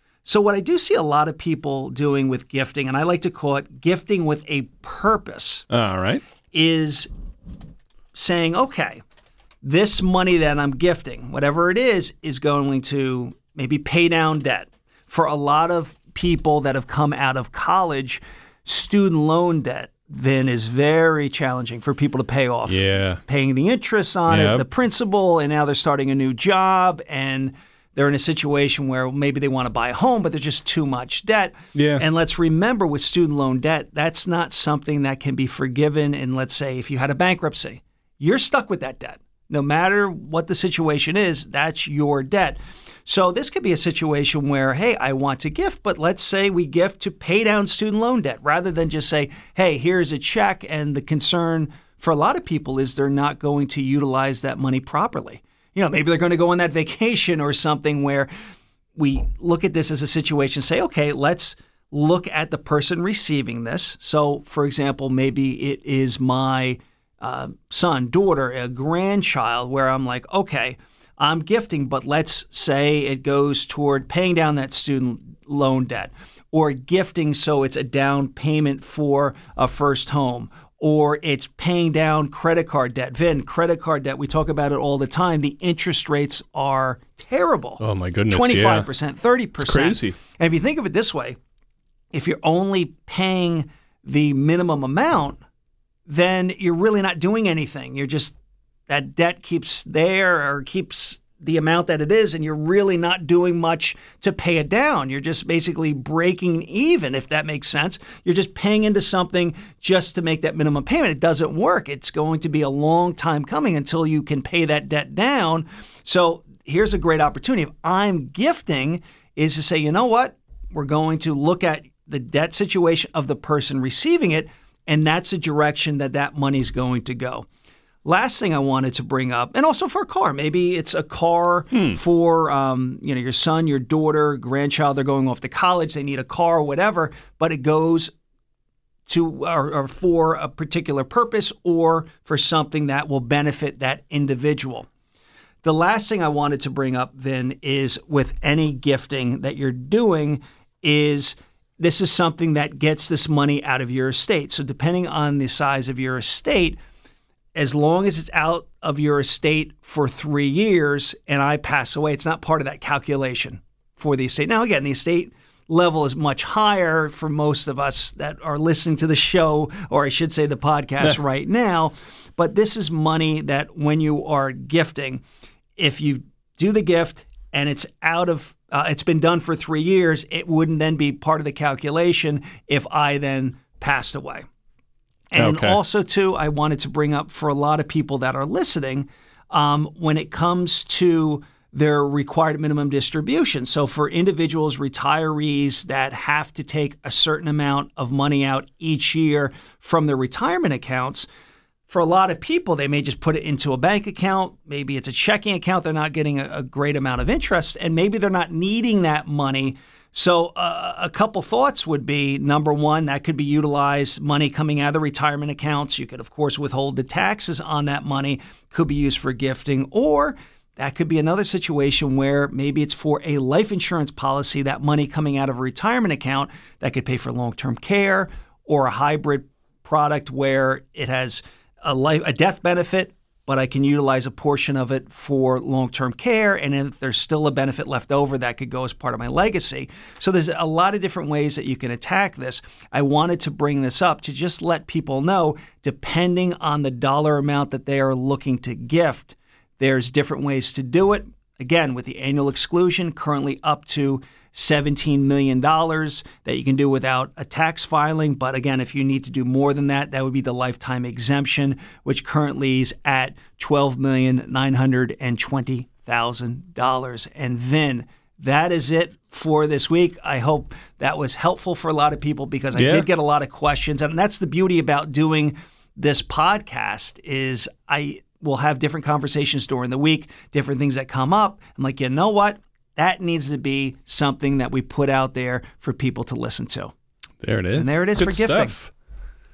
So, what I do see a lot of people doing with gifting, and I like to call it gifting with a purpose, All right. is saying, okay, this money that I'm gifting, whatever it is, is going to maybe pay down debt. For a lot of people that have come out of college, student loan debt then is very challenging for people to pay off. Yeah. Paying the interest on it, the principal, and now they're starting a new job and they're in a situation where maybe they want to buy a home, but there's just too much debt. Yeah. And let's remember with student loan debt, that's not something that can be forgiven. And let's say if you had a bankruptcy, you're stuck with that debt. No matter what the situation is, that's your debt. So this could be a situation where, hey, I want to gift, but let's say we gift to pay down student loan debt rather than just say, hey, here's a check. And the concern for a lot of people is they're not going to utilize that money properly. You know, maybe they're going to go on that vacation or something where we look at this as a situation, say, okay, let's look at the person receiving this. So, for example, maybe it is my uh, son, daughter, a grandchild, where I'm like, okay, I'm gifting, but let's say it goes toward paying down that student loan debt or gifting so it's a down payment for a first home or it's paying down credit card debt. Vin, credit card debt, we talk about it all the time. The interest rates are terrible. Oh, my goodness, 25%, yeah. 30%. It's crazy. And if you think of it this way, if you're only paying the minimum amount, then you're really not doing anything. You're just that debt keeps there or keeps the amount that it is, and you're really not doing much to pay it down. You're just basically breaking even, if that makes sense. You're just paying into something just to make that minimum payment. It doesn't work. It's going to be a long time coming until you can pay that debt down. So here's a great opportunity. If I'm gifting, is to say, you know what? We're going to look at the debt situation of the person receiving it, and that's the direction that that money's going to go. Last thing I wanted to bring up, and also for a car, maybe it's a car for um, you know your son, your daughter, grandchild. They're going off to college. They need a car, whatever. But it goes to or, or for a particular purpose or for something that will benefit that individual. The last thing I wanted to bring up then is with any gifting that you're doing is this is something that gets this money out of your estate. So depending on the size of your estate, as long as it's out of your estate for 3 years and I pass away, it's not part of that calculation for the estate. Now again, the estate level is much higher for most of us that are listening to the show or I should say the podcast right now, but this is money that when you are gifting if you do the gift and it's out of uh, it's been done for three years, it wouldn't then be part of the calculation if I then passed away. And Okay. also, too, I wanted to bring up for a lot of people that are listening, um, when it comes to their required minimum distribution. So, for individuals, retirees that have to take a certain amount of money out each year from their retirement accounts, for a lot of people, they may just put it into a bank account. Maybe it's a checking account. They're not getting a, a great amount of interest, and maybe they're not needing that money. So, uh, a couple thoughts would be number one, that could be utilized money coming out of the retirement accounts. You could, of course, withhold the taxes on that money, could be used for gifting, or that could be another situation where maybe it's for a life insurance policy, that money coming out of a retirement account that could pay for long term care or a hybrid product where it has a life a death benefit but I can utilize a portion of it for long-term care and if there's still a benefit left over that could go as part of my legacy. So there's a lot of different ways that you can attack this. I wanted to bring this up to just let people know depending on the dollar amount that they are looking to gift, there's different ways to do it. Again, with the annual exclusion currently up to $17 million that you can do without a tax filing. But again, if you need to do more than that, that would be the lifetime exemption, which currently is at $12,920,000. And then that is it for this week. I hope that was helpful for a lot of people because I Yeah. did get a lot of questions. And that's the beauty about doing this podcast is I will have different conversations during the week, different things that come up. I'm like, you know what? That needs to be something that we put out there for people to listen to. There it is. And there it is Good for gifting. stuff.